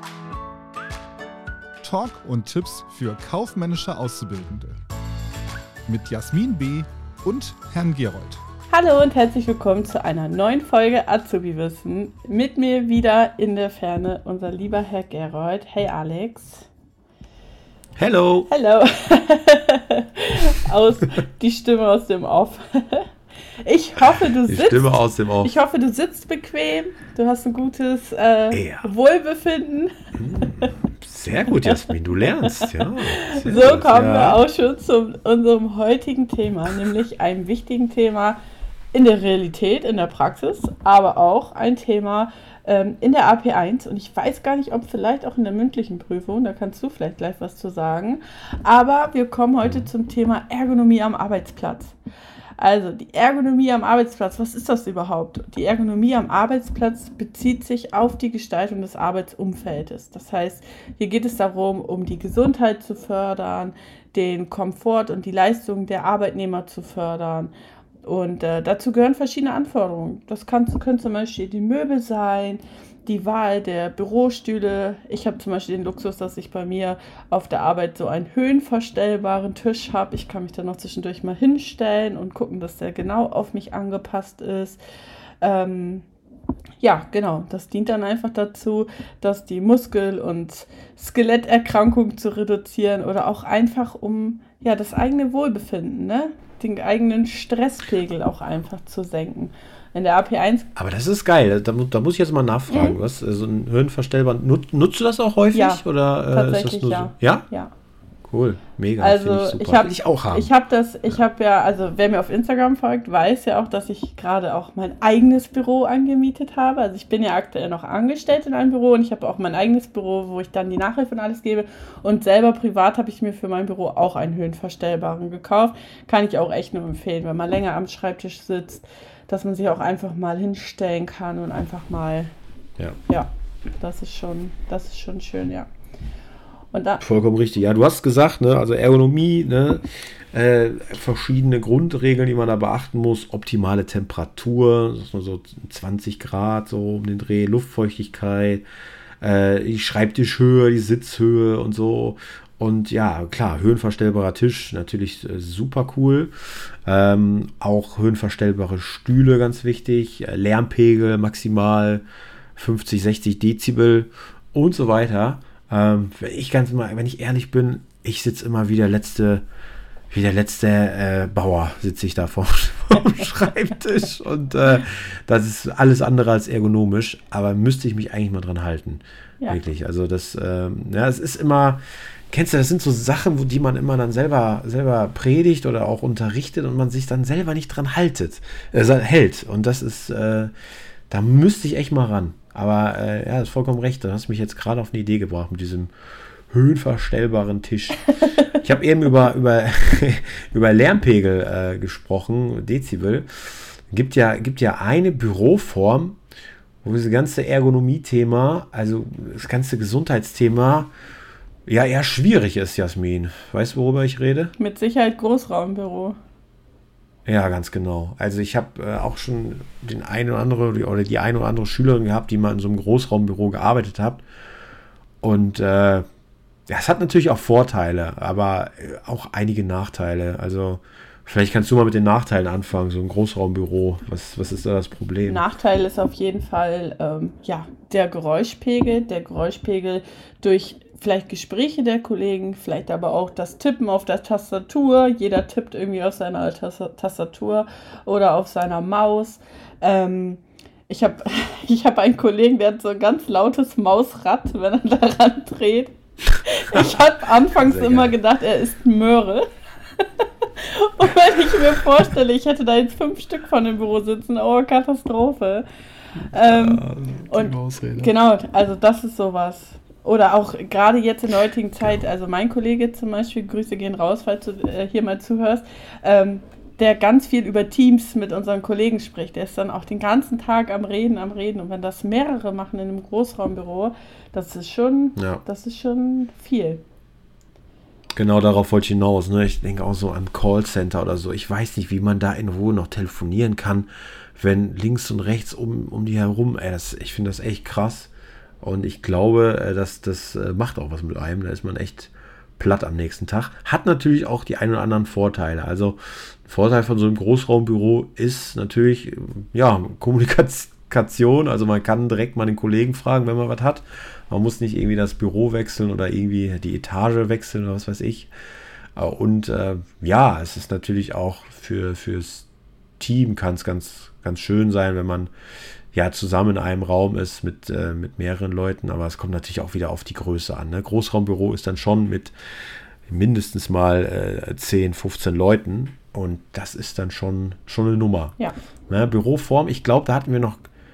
Talk und Tipps für kaufmännische Auszubildende. Mit Jasmin B. und Herrn Gerold. Hallo und herzlich willkommen zu einer neuen Folge Azubi-Wissen. Mit mir wieder in der Ferne unser lieber Herr Gerold. Hey Alex. Hello. Hello. aus, die Stimme aus dem Off. Ich hoffe, du sitzt. Stimme aus dem Off. Ich hoffe, du sitzt bequem. Du hast ein gutes äh, ja. Wohlbefinden. Hm, sehr gut, Jasmin, du lernst, ja. so gut, kommen ja. wir auch schon zu unserem heutigen Thema, nämlich einem wichtigen Thema in der Realität, in der Praxis, aber auch ein Thema ähm, in der AP1. Und ich weiß gar nicht, ob vielleicht auch in der mündlichen Prüfung, da kannst du vielleicht gleich was zu sagen. Aber wir kommen heute zum Thema Ergonomie am Arbeitsplatz. Also die Ergonomie am Arbeitsplatz, was ist das überhaupt? Die Ergonomie am Arbeitsplatz bezieht sich auf die Gestaltung des Arbeitsumfeldes. Das heißt, hier geht es darum, um die Gesundheit zu fördern, den Komfort und die Leistung der Arbeitnehmer zu fördern. Und äh, dazu gehören verschiedene Anforderungen. Das kann, können zum Beispiel die Möbel sein, die Wahl der Bürostühle. Ich habe zum Beispiel den Luxus, dass ich bei mir auf der Arbeit so einen höhenverstellbaren Tisch habe. Ich kann mich da noch zwischendurch mal hinstellen und gucken, dass der genau auf mich angepasst ist. Ähm, ja, genau. Das dient dann einfach dazu, dass die Muskel- und Skeletterkrankungen zu reduzieren oder auch einfach um ja, das eigene Wohlbefinden, ne? den eigenen Stresspegel auch einfach zu senken. In der AP1. Aber das ist geil. Da, da muss ich jetzt mal nachfragen. Mhm. Was, so ein Höhenverstellbar. Nut, nutzt du das auch häufig? Ja, oder, äh, ist das nur ja. So? Ja? Ja. Cool, mega. Also ich, ich habe ich auch haben. Ich habe das, ich habe ja, also wer mir auf Instagram folgt, weiß ja auch, dass ich gerade auch mein eigenes Büro angemietet habe. Also ich bin ja aktuell noch angestellt in einem Büro und ich habe auch mein eigenes Büro, wo ich dann die Nachhilfe und alles gebe. Und selber privat habe ich mir für mein Büro auch einen höhenverstellbaren gekauft. Kann ich auch echt nur empfehlen, wenn man länger am Schreibtisch sitzt dass man sich auch einfach mal hinstellen kann und einfach mal. Ja. Ja, das ist schon, das ist schon schön, ja. Und da, Vollkommen richtig. Ja, du hast gesagt, ne, also Ergonomie, ne, äh, verschiedene Grundregeln, die man da beachten muss. Optimale Temperatur, so 20 Grad, so um den Dreh, Luftfeuchtigkeit, äh, die Schreibtischhöhe, die Sitzhöhe und so. Und ja, klar, höhenverstellbarer Tisch, natürlich äh, super cool. Ähm, auch höhenverstellbare Stühle, ganz wichtig. Äh, Lärmpegel maximal 50, 60 Dezibel und so weiter. Ähm, wenn ich ganz mal, wenn ich ehrlich bin, ich sitze immer wie der letzte, wie der letzte äh, Bauer sitze ich da vor, vom Schreibtisch und äh, das ist alles andere als ergonomisch, aber müsste ich mich eigentlich mal dran halten. Ja. Wirklich. Also das, ähm, ja, es ist immer, kennst du, das sind so Sachen, wo die man immer dann selber, selber predigt oder auch unterrichtet und man sich dann selber nicht dran haltet, äh, hält. Und das ist, äh, da müsste ich echt mal ran. Aber äh, ja, ist vollkommen recht. Du hast mich jetzt gerade auf eine Idee gebracht mit diesem höhenverstellbaren Tisch. Ich habe eben über, über, über Lärmpegel äh, gesprochen, Dezibel. Gibt ja, gibt ja eine Büroform, wo das ganze Ergonomie-Thema, also das ganze Gesundheitsthema, ja eher schwierig ist, Jasmin. Weißt du, worüber ich rede? Mit Sicherheit Großraumbüro. Ja, ganz genau. Also ich habe äh, auch schon den einen oder andere oder die eine oder andere Schülerin gehabt, die mal in so einem Großraumbüro gearbeitet hat. Und äh, ja, es hat natürlich auch Vorteile, aber äh, auch einige Nachteile. Also vielleicht kannst du mal mit den Nachteilen anfangen, so ein Großraumbüro. Was, was ist da das Problem? Nachteil ist auf jeden Fall ähm, ja, der Geräuschpegel. Der Geräuschpegel durch vielleicht Gespräche der Kollegen, vielleicht aber auch das Tippen auf der Tastatur. Jeder tippt irgendwie auf seiner Tastatur oder auf seiner Maus. Ähm, ich habe ich hab einen Kollegen, der hat so ein ganz lautes Mausrad, wenn er daran dreht. Ich habe anfangs immer gedacht, er ist Möhre. Und wenn ich mir vorstelle, ich hätte da jetzt fünf Stück von im Büro sitzen, oh, Katastrophe. Ähm, ja, und genau, also das ist sowas. Oder auch gerade jetzt in der heutigen Zeit, also mein Kollege zum Beispiel, Grüße gehen raus, falls du äh, hier mal zuhörst, ähm, der ganz viel über Teams mit unseren Kollegen spricht. Der ist dann auch den ganzen Tag am Reden, am Reden. Und wenn das mehrere machen in einem Großraumbüro, das ist schon, ja. das ist schon viel. Genau darauf wollte ich hinaus. Ne? Ich denke auch so an Callcenter oder so. Ich weiß nicht, wie man da in Ruhe noch telefonieren kann, wenn links und rechts um, um die herum, das, ich finde das echt krass. Und ich glaube, äh, dass das äh, macht auch was mit einem. Da ist man echt platt am nächsten Tag. Hat natürlich auch die ein oder anderen Vorteile. Also Vorteil von so einem Großraumbüro ist natürlich, ja, Kommunikation. Also man kann direkt mal den Kollegen fragen, wenn man was hat. Man muss nicht irgendwie das Büro wechseln oder irgendwie die Etage wechseln oder was weiß ich. Und äh, ja, es ist natürlich auch für, fürs Team kann es ganz, ganz schön sein, wenn man ja zusammen in einem Raum ist mit, äh, mit mehreren Leuten, aber es kommt natürlich auch wieder auf die Größe an. Ne? Großraumbüro ist dann schon mit mindestens mal äh, 10, 15 Leuten und das ist dann schon, schon eine Nummer. Ja. Ne? Büroform, ich glaube, da hatten wir noch